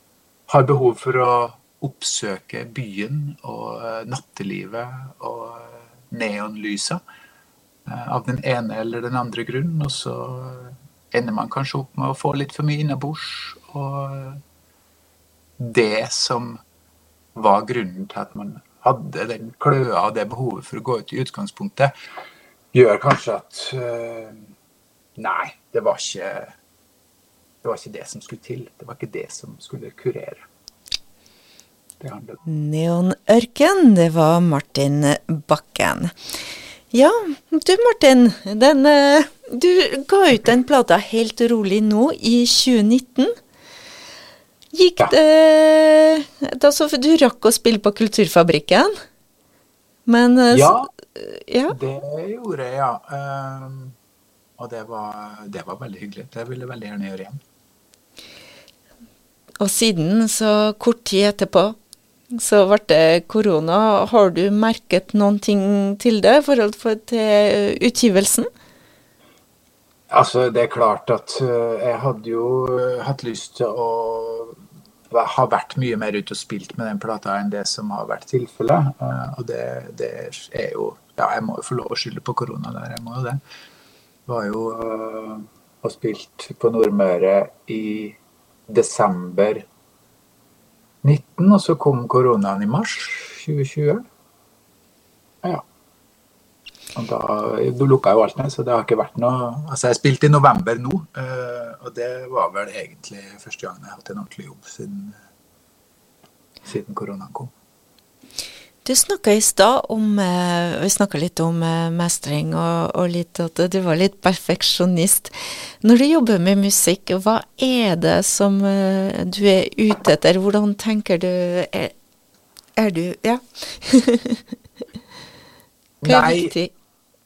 har behov for å oppsøke byen og nattelivet og neonlysa av den ene eller den andre grunnen, og så ender man kanskje opp med å få litt for mye innabords. og det som var grunnen til at man hadde den kløa og det behovet for å gå ut i utgangspunktet, gjør kanskje at uh, Nei, det var ikke det var ikke det som skulle til. Det var ikke det som skulle kurere. Neonørken, det var Martin Bakken. Ja, du Martin. Den, eh, du ga ut den plata helt rolig nå i 2019. Gikk det da så, Du rakk å spille på Kulturfabrikken? Men ja, ja, ja, det gjorde jeg, ja. Um, og det var, det var, veldig hyggelig. Det ville jeg veldig gjerne gjøre igjen. Og siden, så kort tid etterpå, så ble det korona. Har du merket noen ting til det i forhold til utgivelsen? Altså, det er klart at uh, jeg hadde jo hatt lyst til å ha vært mye mer ute og spilt med den plata enn det som har vært tilfellet. Uh, og det, det, er jo Ja, jeg må jo få lov å skylde på korona der, jeg må jo det. Var jo og spilt på Nordmøre i desember 19, og så kom koronaen i mars 2020. Ja. Og da, lukka jo alt ned, så det har ikke vært noe Altså, jeg spilte i november nå, uh, og det var vel egentlig første gang jeg har hatt en ordentlig jobb siden, siden koronaen kom. Du snakka i stad om uh, Vi snakka litt om uh, mestring og, og, litt at du var litt perfeksjonist. Når du jobber med musikk, hva er det som du er ute etter? Hvordan tenker du Er, er du Ja. Hva er Nei. viktig?